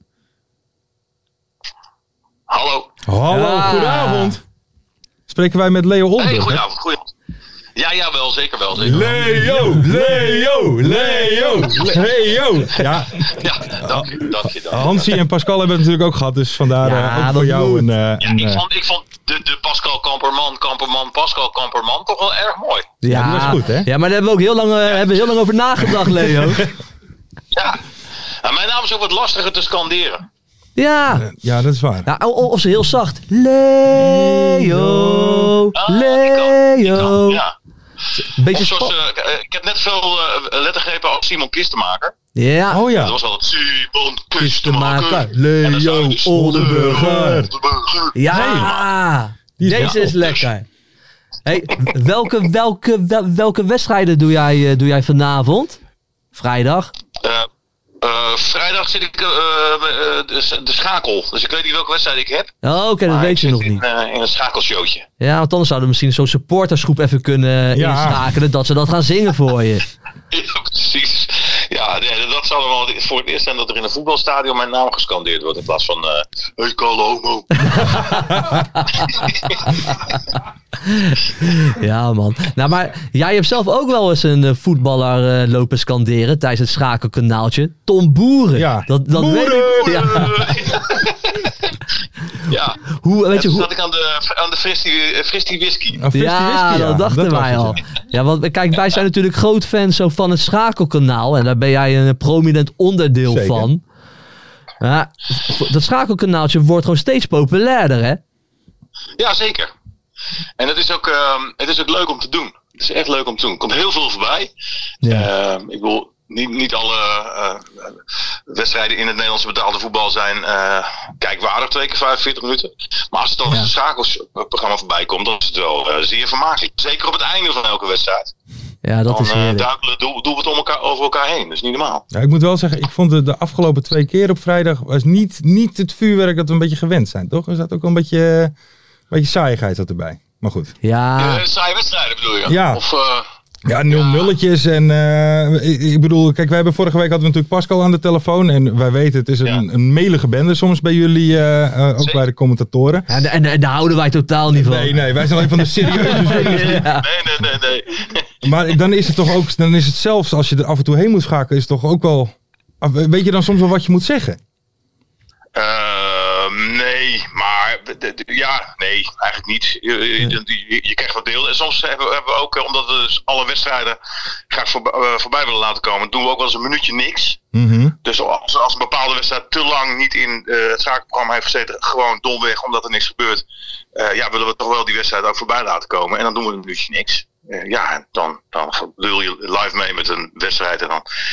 Hallo. Hallo, Ja. goedenavond. Spreken wij met Leo Oldenburg? Hey, hè? goedenavond. goedenavond. Ja, ja, wel zeker, wel zeker. Leo, Leo, Leo, Leo. Ja, Ja, dank je, dank je. Oh, Dank je. Hansie en Pascal hebben het natuurlijk ook gehad, dus vandaar Ja, eh, ook voor dat jou moet. een... eh, Ja, een, ik eh, vond, ik vond de, de Pascal Kamperman, Kamperman, Pascal Kamperman toch wel erg mooi. Ja, die was goed, hè? Ja, maar daar hebben we ook heel lang, eh, hebben we heel lang over nagedacht, Leo. Ja. Nou, mijn naam is ook wat lastiger te scanderen. ja. ja, dat is waar. Nou, o- o- of ze heel zacht. Leo, Ah, die kan, die kan, Leo. Ja. Beetje Of zoals, spa- eh, eh, ik heb net veel eh, lettergrepen als Simon Kistenmaker. Ja. Oh Dat ja, was altijd Simon Kistenmaker, Kistenmaker. En dan zou Leo je dus- Oldenburger. Oldenburger. Ja, Die is deze is lekker. Hey, welke, welke, wel- welke wedstrijden doe jij, eh, doe jij vanavond? Vrijdag? Eh, eh, vrijdag zit ik eh, eh, de, de schakel. Dus ik weet niet welke wedstrijd ik heb. Oh, Oké, dat Maar weet je ik nog zit in, niet. eh, in een schakelshowtje. Ja, want anders zouden we misschien zo'n supportersgroep even kunnen Ja. inschakelen. Dat ze dat gaan zingen voor je. Ja, precies. Ja, nee, dat zal wel voor het eerst zijn dat er in een voetbalstadion mijn naam gescandeerd wordt. In plaats van. eh hey, Carlo Homo. Ja, man. Nou, maar jij hebt zelf ook wel eens een eh, voetballer eh, lopen scanderen tijdens het schakelkanaaltje. Tom Boeren. Ja. Dat, dat weet ik. Ja. ja, Hoe, weet je, toen hoe, zat ik aan de, aan de Fristie, eh, Fristie Whisky. een fristie ja, whisky, ja. dat dachten was wij het, al. ja. Ja, want kijk, wij zijn natuurlijk groot fans zo van het schakelkanaal. En daar ben jij een eh, prominent onderdeel Zeker. van. Ja, dat schakelkanaaltje wordt gewoon steeds populairder, hè? Ja, zeker. En het is, ook, ehm, het is ook leuk om te doen. Het is echt leuk om te doen. Er komt heel veel voorbij. Ehm, ik bedoel, niet, niet alle eh, eh, wedstrijden in het Nederlandse betaalde voetbal zijn eh kijkwaardig, twee keer 45 minuten. Maar als het dan als een schakelsprogramma voorbij komt, dan is het wel eh, zeer vermakelijk. Zeker op het einde van elke wedstrijd. Ja, dat dan is eh, heerlijk. duikelen doe, doe het om elkaar, over elkaar heen. Dat is niet normaal. Ja, ik moet wel zeggen, ik vond de, de afgelopen twee keer op vrijdag was niet, niet het vuurwerk dat we een beetje gewend zijn, toch? Er zat ook wel een beetje, eh, een beetje saaiigheid zat erbij. Maar goed. Ja, Eh, saaie wedstrijden bedoel je? Ja. Of, eh, Ja, nul nulletjes en eh, ik, ik bedoel, kijk, wij hebben vorige week hadden we natuurlijk Pascal aan de telefoon en wij weten het is een, Ja. een melige bende soms bij jullie, eh, eh, ook Zeker. bij de commentatoren. en, en, en daar houden wij totaal niet van. Nee, nee, wij zijn alleen van de serieuze journalisten. Ja. nee, nee, nee, nee. Maar dan is het toch ook, dan is het zelfs als je er af en toe heen moet schakelen, is het toch ook wel, af- weet je dan soms wel wat je moet zeggen? Ehm, nee, maar d- d- ja, nee, eigenlijk niet. Je, je- je- je krijgt wat deel. En soms hebben, hebben we ook, eh, omdat we dus alle wedstrijden graag voorbij, eh, voorbij willen laten komen, doen we ook wel eens een minuutje niks. Dus als, als een bepaalde wedstrijd te lang niet in eh, het zakenprogramma heeft gezeten, gewoon domweg omdat er niks gebeurt, eh, ja, willen we toch wel die wedstrijd ook voorbij laten komen. En dan doen we een minuutje niks. Eh, ja, en dan, dan lul je live mee met een wedstrijd en dan